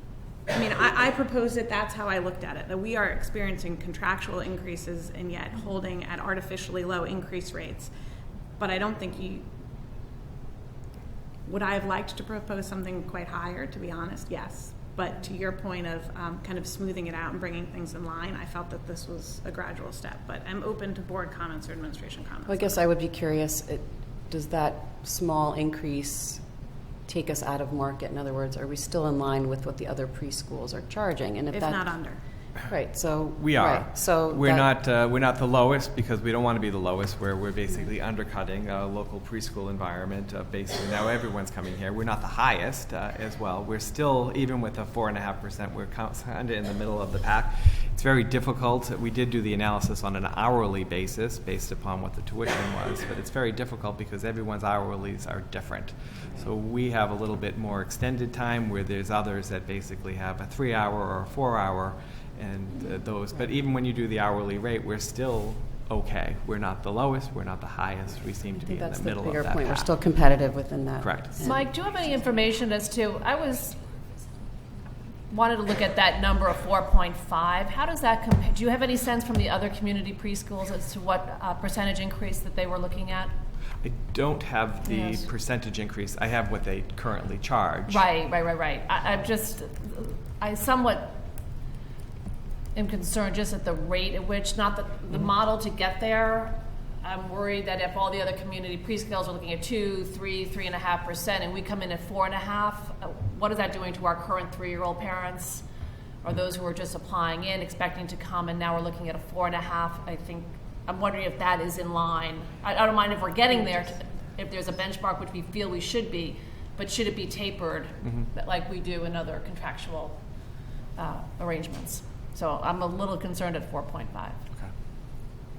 I mean, I, I propose that that's how I looked at it, that we are experiencing contractual increases and yet holding at artificially low increase rates. But I don't think you, would I have liked to propose something quite higher, to be honest? Yes. But to your point of um, kind of smoothing it out and bringing things in line, I felt that this was a gradual step. But I'm open to board comments or administration comments. Well, I guess I would be curious, it- does that small increase take us out of market? In other words, are we still in line with what the other preschools are charging? And If that- not under. Right, so. We are. right, So. we're that- not uh, we're not the lowest because we don't want to be the lowest. Where we're basically undercutting a local preschool environment. Uh, basically, now everyone's coming here. We're not the highest uh, as well. We're still even with a four and a half percent. We're kind of in the middle of the pack. It's very difficult. We did do the analysis on an hourly basis based upon what the tuition was, but it's very difficult because everyone's hourlies are different. So we have a little bit more extended time where there's others that basically have a three-hour or a four-hour and uh, those. But even when you do the hourly rate, we're still okay. We're not the lowest, we're not the highest. We seem I to be think in the that's the middle of bigger that point, we're path. still competitive within that. Correct. And- Mike, do you have any information as to, I was, wanted to look at that number of 4.5. How does that compare, do you have any sense from the other community preschools as to what uh, percentage increase that they were looking at? I don't have the Yes. percentage increase. I have what they currently charge. Right, right, right, right. I, I'm just, I somewhat am concerned just at the rate at which, not the, the model to get there. I'm worried that if all the other community preschools are looking at two, three, three and a half percent, and we come in at four and a half, uh, what is that doing to our current three-year-old parents? Or those who are just applying in, expecting to come, and now we're looking at a four and a half, I think, I'm wondering if that is in line. I, I don't mind if we're getting there, if there's a benchmark which we feel we should be, but should it be tapered like we do in other contractual uh, arrangements? So I'm a little concerned at 4.5. Okay.